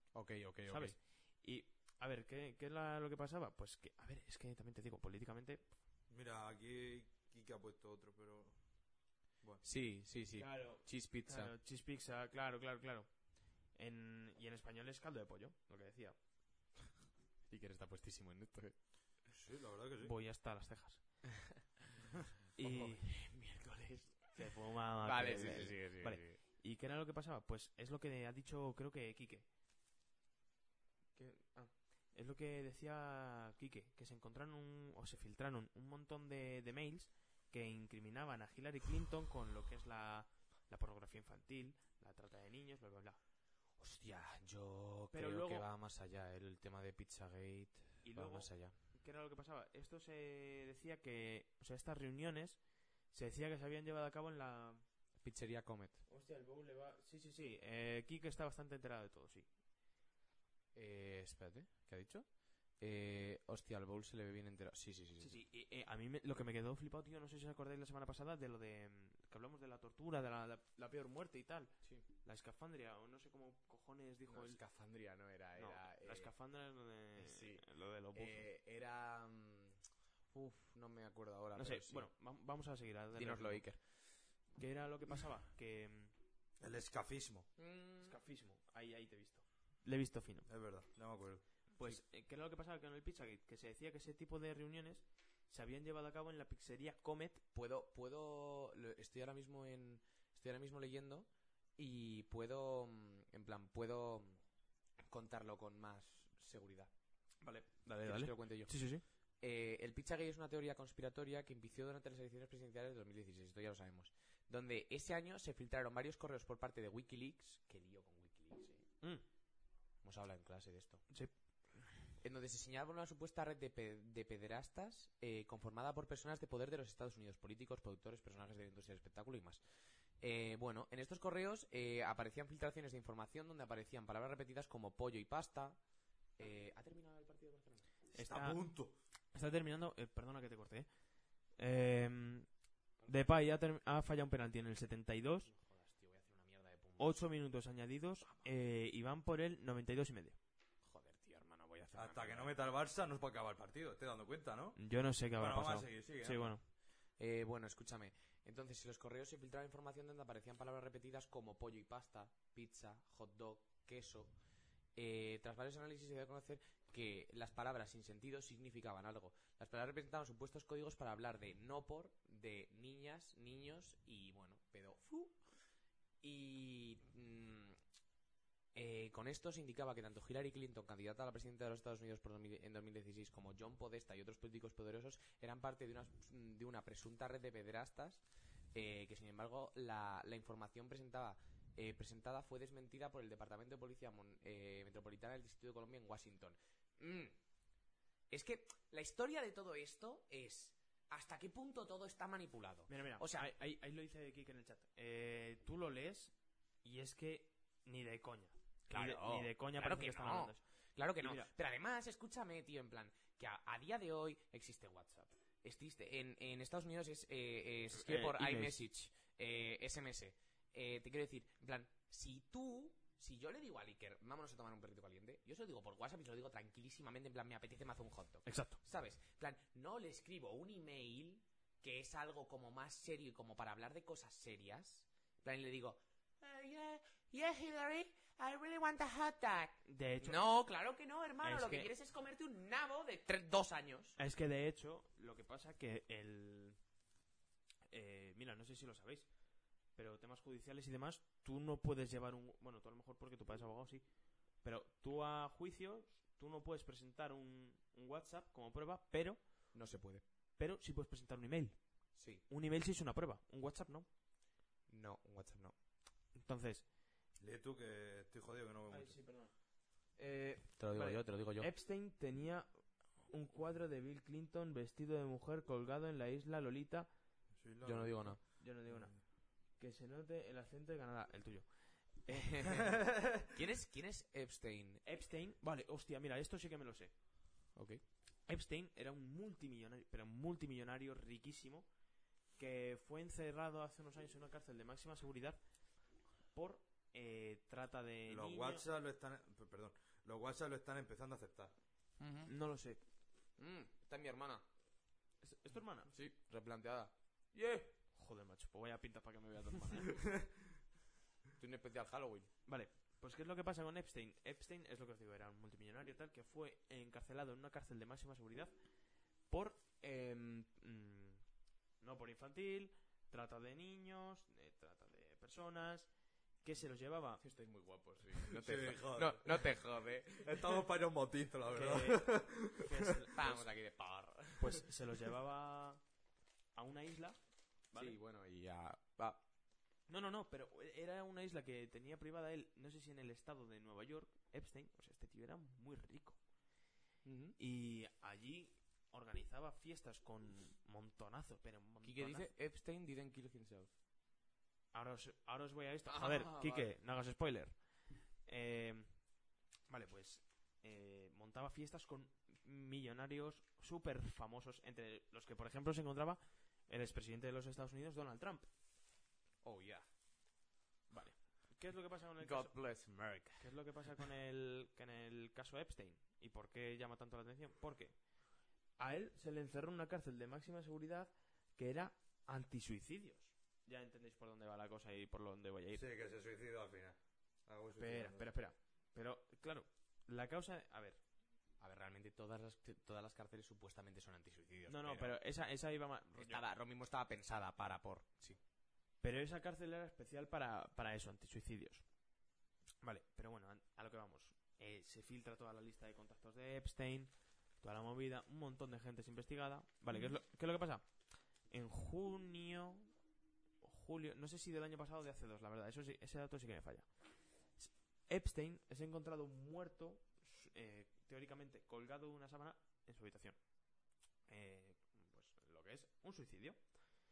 ok, ok, ok. ¿Sabes? Y, a ver, ¿qué, qué es la- lo que pasaba? Pues que, a ver, es que también te digo, políticamente. Mira, aquí Kike ha puesto otro, pero... Bueno. Sí, sí, sí. Claro, Cheese pizza. claro, cheese pizza, claro, claro, claro. En, y en español es caldo de pollo, lo que decía. Y que está puestísimo en esto, eh. Sí, la verdad que sí. Voy hasta las cejas. y. Miércoles. Se fuma. Vale, que- sí, sí, sigue, sigue, Vale. sigue. ¿Y qué era lo que pasaba? Pues es lo que ha dicho, creo que Quique. Que- ah, es lo que decía Quique, que se encontraron un- o se filtraron un montón de, de mails que incriminaban a Hillary Clinton con lo que es la, la pornografía infantil, la trata de niños, bla, bla, bla. Hostia, yo Pero creo que luego- va más allá. ¿eh? El tema de Pizzagate Y va luego, más allá. ¿qué era lo que pasaba? Esto se decía que, o sea, estas reuniones se decía que se habían llevado a cabo en la... Pizzería Comet. Hostia, el bowl le va... Sí, sí, sí. Eh, Quique está bastante enterado de todo, sí. Eh, espérate, ¿qué ha dicho? Eh, hostia, al bowl se le ve bien entero. Sí, sí, sí. sí, Sí, sí, y, eh, a mí me- lo que me quedó flipado, tío, no sé si os acordáis la semana pasada de lo de mm, que hablamos de la tortura, de la, la- la peor muerte y tal. Sí. La escafandria, o no sé cómo cojones dijo No, el. escafandria no era, No, era. la eh, escafandra es lo de. sí. Lo de los buzos. eh, era. mm, Uf, no me acuerdo ahora. no pero sé, sí. bueno, Mm, vam- vamos a seguir. a darle Dínoslo, ritmo. Iker. ¿Qué era lo que pasaba? Que. mm, El escafismo. Escafismo, ahí, ahí te he visto. Le he visto fino. Es verdad, no me acuerdo. Pues, eh, ¿qué era lo que pasaba con el Pizzagate? Que se decía que ese tipo de reuniones se habían llevado a cabo en la pizzería Comet. Puedo, puedo. lo- Estoy ahora mismo en. Estoy ahora mismo leyendo y puedo. mm, En plan, puedo mm, contarlo con más seguridad. Vale, ¿Quieres que lo cuente yo. Sí, sí, sí. Eh, el Pizzagate es una teoría conspiratoria que invició durante las elecciones presidenciales de 2016, esto ya lo sabemos. Donde ese año se filtraron varios correos por parte de Wikileaks, que lío con Wikileaks, eh. Mm. Hemos hablado en clase de esto. Sí. En donde se señalaba una supuesta red de, pe- de pederastas eh, conformada por personas de poder de los Estados Unidos, políticos, productores, personajes de la industria del espectáculo y más. Eh, bueno, en estos correos eh, aparecían filtraciones de información donde aparecían palabras repetidas como pollo y pasta. Eh, ¿Ha terminado el partido de Barcelona? Está a punto. Está terminando, eh, perdona que te corté, eh. Eh, Depay ha, ter- ha fallado un penalti en el 72, Jodas, tío, voy a hacer una mierda de punto. 8 minutos añadidos eh, y van por el 92 y medio. Joder, tío, hermano, voy a hacer Hasta una que mierda. no meta el Barça no se puede acabar el partido, te dando cuenta, ¿no? Yo no sé qué habrá bueno, vamos a pasado. seguir, sigue. Sí, ¿no? bueno. Eh, bueno, escúchame. Entonces, si los correos se filtraba información donde aparecían palabras repetidas como pollo y pasta, pizza, hot dog, queso, eh, tras varios análisis se dio a conocer que las palabras sin sentido significaban algo. Las palabras representaban supuestos códigos para hablar de no por, de niñas, niños y, bueno, pedo. fu. Y mm, eh, con esto se indicaba que tanto Hillary Clinton, candidata a la presidenta de los Estados Unidos por 2000 en 2016, como John Podesta y otros políticos poderosos eran parte de una, de una presunta red de pederastas eh, que, sin embargo, la, la información presentaba, eh, presentada fue desmentida por el Departamento de Policía Mon- eh, Metropolitana del Distrito de Colombia en Washington. Mm. Es que la historia de todo esto es hasta qué punto todo está manipulado. Mira, mira. O sea- ahí, ahí- ahí lo dice Kike en el chat. Eh, tú lo lees y es que ni de coña. Ni de- Claro. ni de coña Claro parece que están no. hablando. Claro que Y no. mira- Pero además, escúchame, tío, en plan, que a, a día de hoy existe WhatsApp. Existe, en, en Estados Unidos es, eh, eh, se escribe Eh, por emails. iMessage, eh, SMS. Eh, te quiero decir, en plan, si tú, si yo le digo a Iker, vámonos a tomar un perrito caliente, yo se lo digo por WhatsApp y se lo digo tranquilísimamente, en plan, me apetece más un hot dog. Exacto. ¿Sabes? En plan, no le escribo un email que es algo como más serio y como para hablar de cosas serias. En plan, y le digo, "Eh, yeah, yeah, Hillary, I really want a hot dog. De hecho, No, claro que no, hermano. Es lo que, que- quieres es comerte un nabo de tre- dos años. Ah, Es que de hecho, lo que pasa que el. eh, mira, no sé si lo sabéis, pero temas judiciales y demás, tú no puedes llevar un. Bueno, tú a lo mejor porque tu padre es abogado, sí. Pero tú a juicio, tú no puedes presentar un, un WhatsApp como prueba, pero, No se puede. pero sí puedes presentar un email. Sí. Un email sí es una prueba, un WhatsApp no. No, un WhatsApp no. Entonces. Lee tú que estoy jodido que no veo mucho. perdón. Eh, Te lo digo Vale. yo, te lo digo yo. Epstein tenía un cuadro de Bill Clinton vestido de mujer colgado en la isla Lolita. Soy la- nada. Yo no digo nada. Que se note el acento de Canadá, el tuyo. ¿Quién es, ¿Quién es Epstein? Epstein, vale, hostia, mira, esto sí que me lo sé. Ok. Epstein era un multimillonario, pero un multimillonario riquísimo que fue encerrado hace unos años en una cárcel de máxima seguridad por eh, trata de Los niños. WhatsApp lo están... p- Perdón. Los WhatsApp lo están empezando a aceptar. No lo sé. Mm, está mi hermana. ¿Es, es tu hermana? Sí, replanteada. Yeah. Joder, macho, pues voy a pintar para que me vea tu hermana. ¿eh? Tiene especial Halloween. Vale, pues ¿qué es lo que pasa con Epstein? Epstein, es lo que os digo, era un multimillonario tal que fue encarcelado en una cárcel de máxima seguridad por... em, mm, no por infantil, trata de niños, eh, trata de personas, que se los llevaba... Estoy muy guapo, sí. No te Sí, jodas. no, no te jode. Estamos para ir a un motizo, la que- verdad. que se- Vamos aquí de par. pues, pues se los llevaba a una isla. ¿vale? Sí, bueno, y ya. Va. No, no, no, pero era una isla que tenía privada él, no sé si en el estado de Nueva York, Epstein, o sea, este tío era muy rico. Y allí organizaba fiestas con montonazo, pero un Quique montonazo. dice: Epstein didn't kill himself. Ahora os, ahora os voy a esto. Ah, Joder, vale. Quique, no hagas spoiler. Eh, vale, pues eh, montaba fiestas con millonarios súper famosos, entre los que, por ejemplo, se encontraba el expresidente de los Estados Unidos, Donald Trump. Oh, yeah. Vale. ¿Qué es lo que pasa con el God caso? bless America. ¿Qué es lo que pasa con el, con el caso Epstein? ¿Y por qué llama tanto la atención? Porque a él se le encerró en una cárcel de máxima seguridad que era antisuicidios. Ya entendéis por dónde va la cosa y por dónde voy a Sí, ir. que se suicidó al final. Algo Espera, suicidado. espera, espera. Pero, claro, la causa... A ver, A ver, realmente todas las, todas las cárceles supuestamente son antisuicidios. no, no, pero esa, esa iba más... rollo. Estaba, lo mismo estaba pensada para por. Sí. Pero esa cárcel era especial para, para eso, antisuicidios. Vale, pero bueno, an- a lo que vamos. Eh, se filtra toda la lista de contactos de Epstein, toda la movida, un montón de gente es investigada. Vale, ¿qué es lo, qué es lo que pasa? En junio, julio, no sé si del año pasado o de hace dos, la verdad, eso sí, ese dato sí que me falla. S- Epstein es encontrado muerto, s- eh, teóricamente colgado de una sábana en su habitación. Eh, pues lo que es un suicidio.